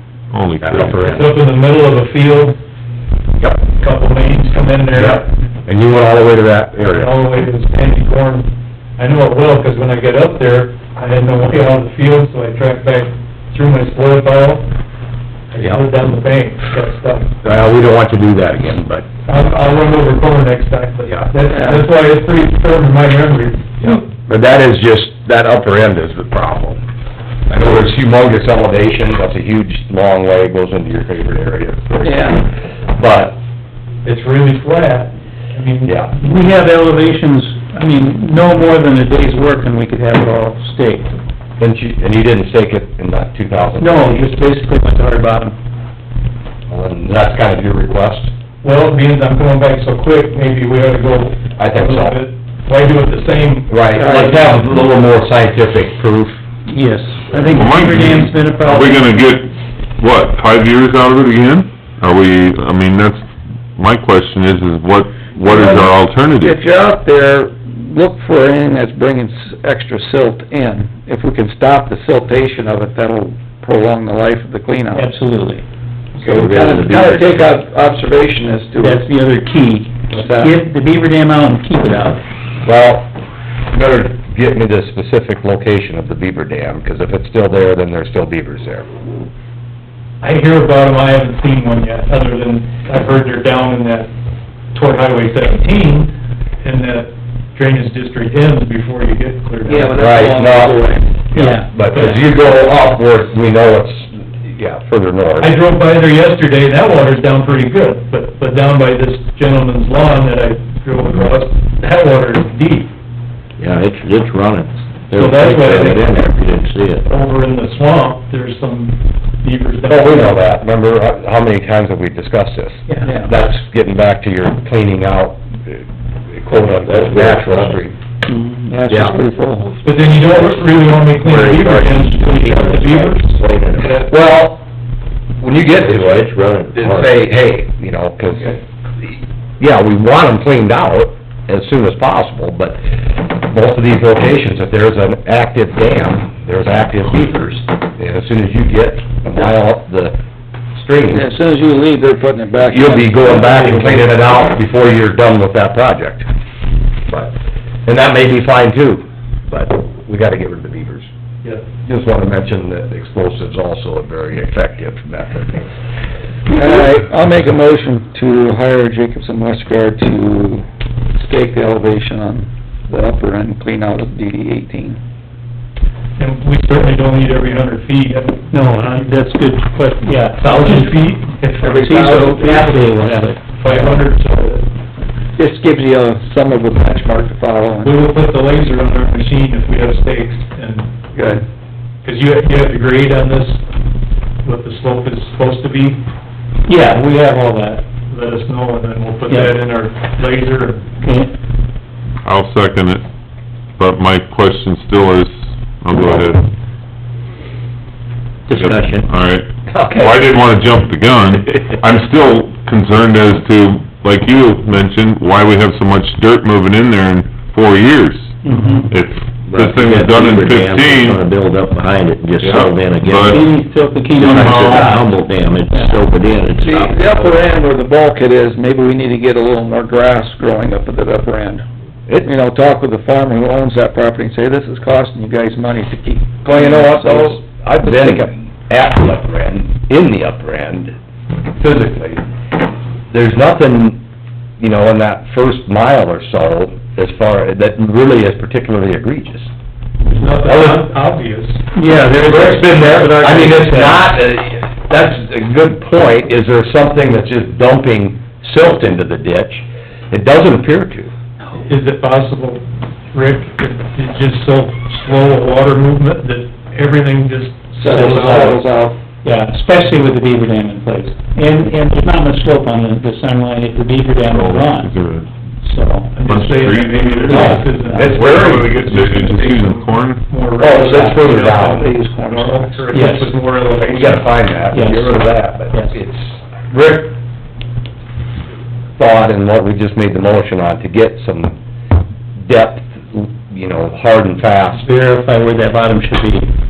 only Separate. correct. Look in the middle of a field, Yep, couple lanes come in yep, there, and you went all the way to that area. all the way to the sandy corn. I know it well, 'cause when I got up there, I had no way out of the field, so I tracked back through my spoil pile. I Yep. slid down the bank, got stuck. Well, we don't want to do that again, but, I'll, I'll run over corn next time, but Yeah. that's, that's why it's pretty firm in my memory. but that is just, that upper end is the problem. I know there's humongous elevation, that's a huge, long way, goes into your favorite area. Yeah. But, It's really flat. I mean, yeah, We have elevations, I mean, no more than a day's work and we could have it all staked. and you, and you didn't stake it in that two thousand? No, just basically went to hard bottom. And that's kind of your request? Well, being I'm coming back so quick, maybe we ought to go. I think a little so. bit. Why do it the same? Right, let's have a little more scientific proof. Yes, I think Beaver Dam's been a Are we problem. gonna get, what, five years out of it again? Are we, I mean, that's, my question is, is what, what is our alternative? If you're out there, look for anything that's bringing s- extra silt in. If we can stop the siltation of it, that'll prolong the life of the cleanout. Absolutely. So we're gonna do Kind of, kind of this. take ob- observation as to That's the other key. What's that? Get the Beaver Dam out and keep it out. Well, you better get me the specific location of the beaver dam, 'cause if it's still there, then there's still beavers there. I hear about them, I haven't seen one yet, other than I've heard they're down in that toward Highway seventeen and that drainage district ends before you get cleared out. Yeah, but that's Right, along no, Yeah. but as you go upward, we know it's, yeah, further north. I drove by there yesterday, and that water's down pretty good, but, but down by this gentleman's lawn that I drove across, that water is deep. Yeah, it's, it's running. So that's why I They'll take think- that in there if you didn't see it. Oh, Over in the swamp, there's some beavers down. Well, Oh, we know that, remember, how- how many times have we discussed this? Yeah. That's getting back to your cleaning out, uh, quote unquote, natural stream. Yeah, it's just pretty full. But then you don't really want me cleaning beaver dams, so you got the beavers. Well, when you get to it, It's running. then say, hey, you know, 'cause, yeah, we want them cleaned out as soon as possible, but most of these locations, if there's an active dam, there's active beavers, and as soon as you get a mile up the stream, As soon as you leave, they're putting it back. you'll be going back and cleaning it out before you're done with that project. But, and that may be fine too, but we gotta get rid of the beavers. Yeah. Just wanna mention that explosives also a very effective method. All right, I'll make a motion to hire Jacobson Westgard to stake the elevation on the upper end clean out of DD eighteen. And we certainly don't need every hundred feet. No, uh, that's good question, yeah. Thousand feet? Every thousand, half day we'll have it. Five hundred, so Just gives you a- some of a benchmark to follow. we will put the laser on our machine if we have stakes and Good. Because you have, you have the grade on this, what the slope is supposed to be, Yeah, we have all that. let us know, and then we'll put Yeah. that in our laser. Okay. I'll second it, but my question still is, I'll go ahead. Discussion. All right. Okay. Well, I didn't wanna jump the gun. I'm still concerned as to, like you mentioned, why we have so much dirt moving in there in four years. Mm-hmm. If this thing was done in Beaver Dam was fifteen, gonna build up behind it and just settle in Yeah, again. but- Any silt that came Just out. like the Humble Dam, it silted in and See, stopped. the upper end where the bulkhead is, maybe we need to get a little more grass growing up at that upper end. You know, talk with the farmer who owns that property and say, this is costing you guys money to keep. Well, you know what, though, I've been at the upper end, in the upper end, physically. There's nothing, you know, in that first mile or so, as far, that really is particularly egregious. There's nothing Well- ob- obvious. Yeah, there's... Rick's been there, I mean, it's not, a- that's a good point, is there something that's just dumping silt into the ditch? It doesn't appear to. Is it possible, Rick, if it's just so slow a water movement that everything just Settles out, uh, settles out. Yeah, especially with the beaver dam in place. And, and there's not much slope on the, the sunlight if the beaver dam oh, will is run, there a- so. I'm just saying, that maybe there's No. this It's is where Did you see the corn? more... Oh, that's further down. They use corn Normal, or if Yes. this was more You elevation. gotta find that, get rid of that, but Yes. it's, Rick thought and what we just made the motion on, to get some depth, you know, hard and fast. Verify where that bottom should be.